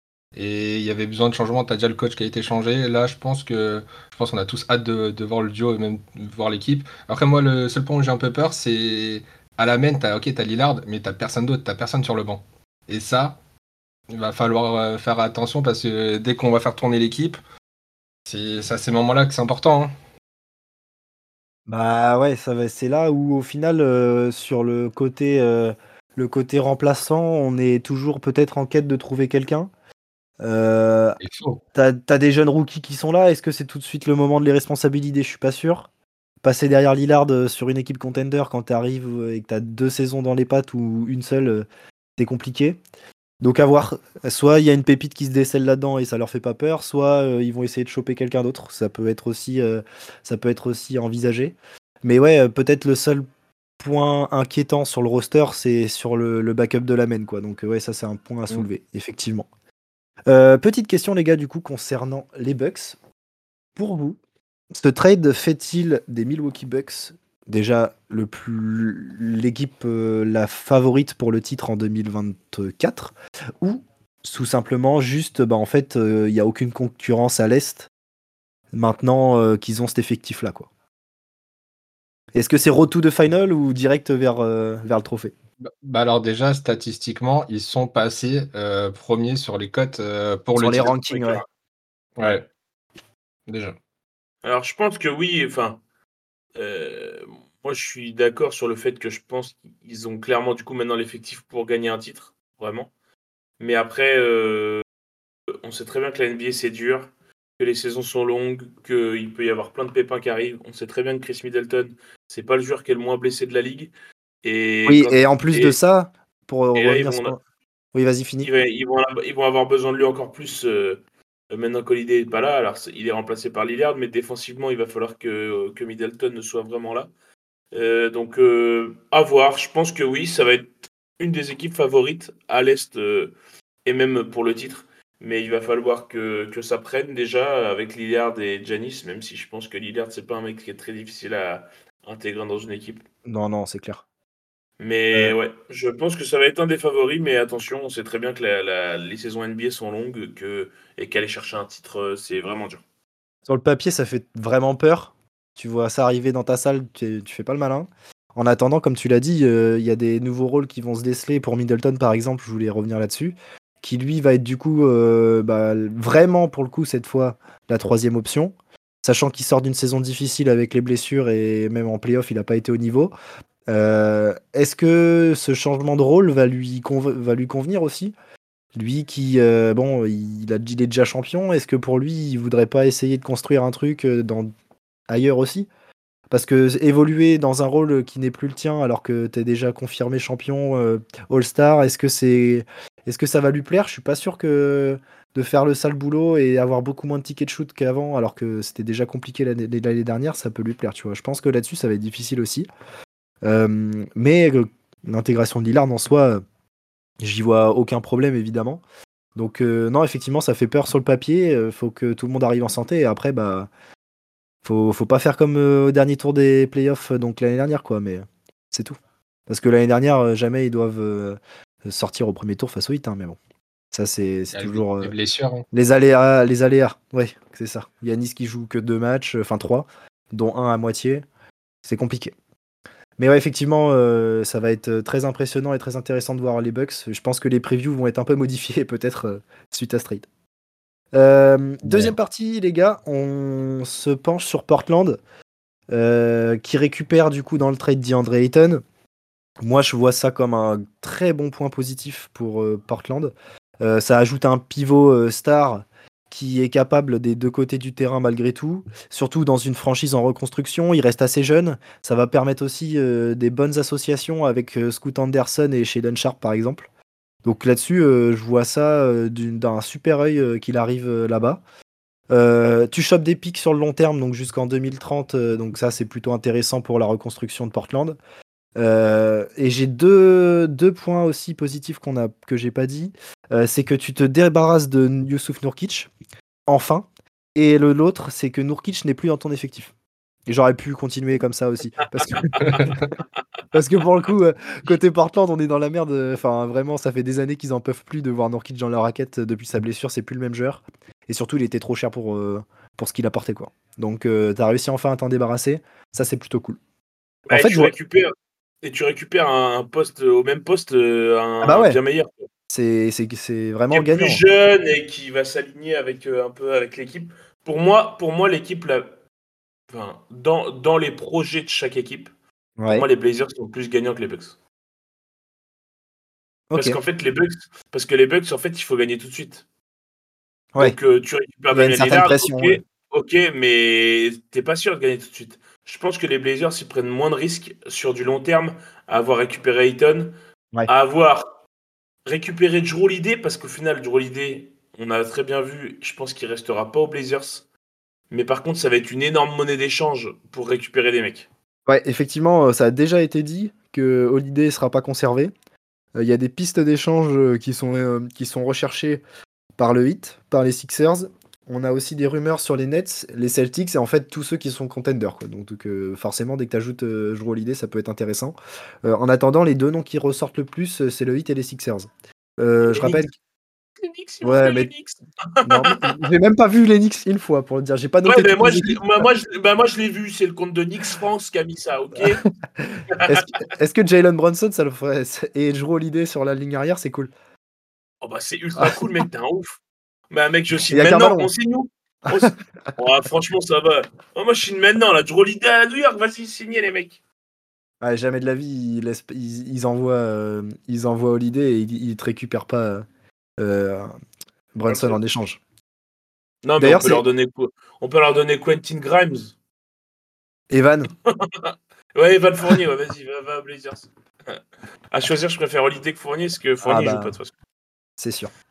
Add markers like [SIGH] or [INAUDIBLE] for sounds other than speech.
et il y avait besoin de changement. T'as déjà le coach qui a été changé. Là, je pense que je pense qu'on a tous hâte de, voir le duo et même de voir l'équipe. Après, moi, le seul point où j'ai un peu peur, c'est à la main, t'as ok, t'as Lillard, mais t'as personne d'autre, t'as personne sur le banc. Et ça, il va falloir euh, faire attention parce que dès qu'on va faire tourner l'équipe, c'est à ces moments-là que c'est important. Hein. Bah ouais, ça c'est là où au final, euh, sur le côté, euh, le côté remplaçant, on est toujours peut-être en quête de trouver quelqu'un. Euh, T'as as des jeunes rookies qui sont là. Est-ce que c'est tout de suite le moment de les responsabiliser? Je suis pas sûr. Passer derrière Lillard sur une équipe contender quand tu arrives et que tu as deux saisons dans les pattes ou une seule, c'est compliqué. Donc à voir, soit il y a une pépite qui se décèle là-dedans et ça leur fait pas peur, soit euh, ils vont essayer de choper quelqu'un d'autre. Ça peut être aussi, euh, ça peut être aussi envisagé. Mais ouais, euh, peut-être le seul point inquiétant sur le roster, c'est sur le, backup de la main, quoi. Donc ouais, ça c'est un point à mm. soulever, effectivement. petite question les gars du coup concernant les Bucks. Pour vous, ce trade fait-il des Milwaukee Bucks déjà le plus l'équipe euh, la favorite pour le titre en 2024 ou tout simplement juste bah en fait il euh, n'y a aucune concurrence à l'est maintenant euh, qu'ils ont cet effectif là quoi. Est-ce que c'est retour de final ou direct vers, vers le trophée? Bah, bah, alors déjà statistiquement ils sont passés premiers sur les cotes pour sur les rankings ouais. ouais. Déjà. Alors je pense que oui enfin euh, moi, je suis d'accord sur le fait que je pense qu'ils ont clairement du coup maintenant l'effectif pour gagner un titre, vraiment. Mais après, euh, on sait très bien que la NBA c'est dur, que les saisons sont longues, qu'il peut y avoir plein de pépins qui arrivent. On sait très bien que Chris Middleton, c'est pas le joueur qui est le moins blessé de la ligue. Et oui, et en plus de ça, pour revenir sur... Oui, vas-y, finis. Ils, vont, ils vont avoir besoin de lui encore plus euh, maintenant qu'Holiday n'est pas là. Alors, il est remplacé par Lillard, mais défensivement, il va falloir que, que Middleton soit vraiment là. Euh, donc, euh, à voir. Je pense que oui, ça va être une des équipes favorites à l'Est et même pour le titre. Mais il va falloir que, que ça prenne déjà avec Lillard et Janis, même si je pense que Lillard, c'est pas un mec qui est très difficile à intégrer dans une équipe. Non, non, c'est clair. Mais ouais, je pense que ça va être un des favoris, mais attention, on sait très bien que les saisons NBA sont longues que, et qu'aller chercher un titre, euh, c'est vraiment dur. Sur le papier, ça fait vraiment peur. Tu vois ça arriver dans ta salle, tu, fais pas le malin. En attendant, comme tu l'as dit, euh, il y a des nouveaux rôles qui vont se déceler. Pour Middleton, par exemple, je voulais revenir là-dessus. Qui lui va être du coup euh, bah, vraiment, pour le coup, cette fois, la troisième option sachant qu'il sort d'une saison difficile avec les blessures et même en playoff, il n'a pas été au niveau. Euh, est-ce que ce changement de rôle va lui, convenir aussi? Lui qui, euh, bon, il, a, est déjà champion, est-ce que pour lui, il voudrait pas essayer de construire un truc euh, dans, ailleurs aussi? Parce que évoluer dans un rôle qui n'est plus le tien alors que tu es déjà confirmé champion All-Star, est-ce que, ça va lui plaire? Je suis pas sûr que de faire le sale boulot et avoir beaucoup moins de tickets de shoot qu'avant alors que c'était déjà compliqué l'année, l'année dernière, ça peut lui plaire, tu vois. Je pense que là-dessus, ça va être difficile aussi. Euh, mais l'intégration de Lillard en soi, euh, j'y vois aucun problème évidemment. Donc euh, non, effectivement, ça fait peur sur le papier. faut que tout le monde arrive en santé et après, bah, faut, faut pas faire comme au dernier tour des playoffs, donc l'année dernière, quoi. Mais c'est tout. Parce que l'année dernière, jamais ils doivent sortir au premier tour face au hit, hein, mais bon. Ça, c'est toujours. Les blessures. Hein. Les aléas, les aléas. Ouais, c'est ça. Yanis qui joue que deux matchs, enfin trois, dont un à moitié. C'est compliqué. Mais ouais, effectivement, euh, ça va être euh, très impressionnant et très intéressant de voir les Bucks. Je pense que les previews vont être un peu [LAUGHS] modifiés peut-être euh, suite à Street. deuxième partie, les gars, on se penche sur Portland, qui récupère du coup dans le trade d'Andre Ayton. Moi, je vois ça comme un très bon point positif pour Portland. ça ajoute un pivot star qui est capable des deux côtés du terrain malgré tout, surtout dans une franchise en reconstruction. Il reste assez jeune. Ça va permettre aussi euh, des bonnes associations avec euh, Scoot Anderson et Shaden Sharp par exemple. Donc là-dessus, euh, je vois ça d'un super œil qu'il arrive là-bas. tu chopes des pics sur le long terme, donc jusqu'en 2030, donc ça c'est plutôt intéressant pour la reconstruction de Portland. Et j'ai deux, deux, points aussi positifs qu'on a, que j'ai pas dit. c'est que tu te débarrasses de Yusuf Nurkic, enfin. Et l'autre, c'est que Nurkic n'est plus dans ton effectif. Et j'aurais pu continuer comme ça aussi. Parce que, [LAUGHS] parce que pour le coup, euh, côté Portland, on est dans la merde. Enfin, vraiment, ça fait des années qu'ils en peuvent plus de voir Nurkic dans leur raquette depuis sa blessure. C'est plus le même joueur. Et surtout, il était trop cher pour, euh, pour ce qu'il apportait. Quoi. Donc, euh, tu as réussi enfin à t'en débarrasser. Ça, c'est plutôt cool. en fait, tu récupères, et tu récupères un poste au même poste, un, ah bah bien meilleur. C'est vraiment qui est gagnant. plus jeune et qui va s'aligner avec euh, un peu avec l'équipe. Pour moi, pour moi l'équipe, enfin, dans, dans les projets de chaque équipe, pour moi, les Blazers sont plus gagnants que les Bucks. Parce qu'en fait, les Bucks, parce que les Bucks, en fait, il faut gagner tout de suite. Donc, euh, tu récupères une certaine pression. Ok, ok, mais t'es pas sûr de gagner tout de suite. Je pense que les Blazers, ils prennent moins de risques sur du long terme à avoir récupéré Ayton, à avoir récupérer Drew Holiday parce qu'au final, Drew Holiday, on a très bien vu, je pense qu'il restera pas aux Blazers. Mais par contre, ça va être une énorme monnaie d'échange pour récupérer des mecs. Ouais, effectivement, euh, ça a déjà été dit que Holiday ne sera pas conservé. Euh, il y a des pistes d'échange euh, qui, sont, qui sont recherchées par le Heat, par les Sixers. On a aussi des rumeurs sur les Nets, les Celtics et en fait tous ceux qui sont contenders. Donc, forcément, dès que tu ajoutes euh, Holiday, ça peut être intéressant. en attendant, les deux noms qui ressortent le plus, c'est le Heat et les Sixers. je rappelle. Les Knicks, ouais, [LAUGHS] mais... j'ai même pas vu les Knicks une fois pour le dire. J'ai pas noté. Ouais, mais moi, je, moi, bah, moi, je l'ai vu. C'est le compte de Knicks France qui a mis ça, ok? [LAUGHS] Est-ce que, Jalen Brunson, ça le ferait? Et Holiday sur la ligne arrière, c'est cool Oh bah c'est ultra cool, mec, t'es un ouf. Mais un mec, je signe maintenant, [LAUGHS] on signe où oh, Franchement, ça va. Oh, moi, je signe maintenant, là. Holiday à New York, vas-y, signez les mecs. jamais de la vie, ils, ils, envoient, euh, ils envoient Holiday et ils, ne te récupèrent pas euh, Brunson en échange. Non, mais on peut, leur donner, on peut leur donner Quentin Grimes. Evan [LAUGHS] Ouais, Evan Fournier, ouais, vas-y, va, va Blazers. [LAUGHS] à choisir, je préfère Holiday que Fournier, parce que Fournier ah joue bah. pas de toute façon. C'est sûr.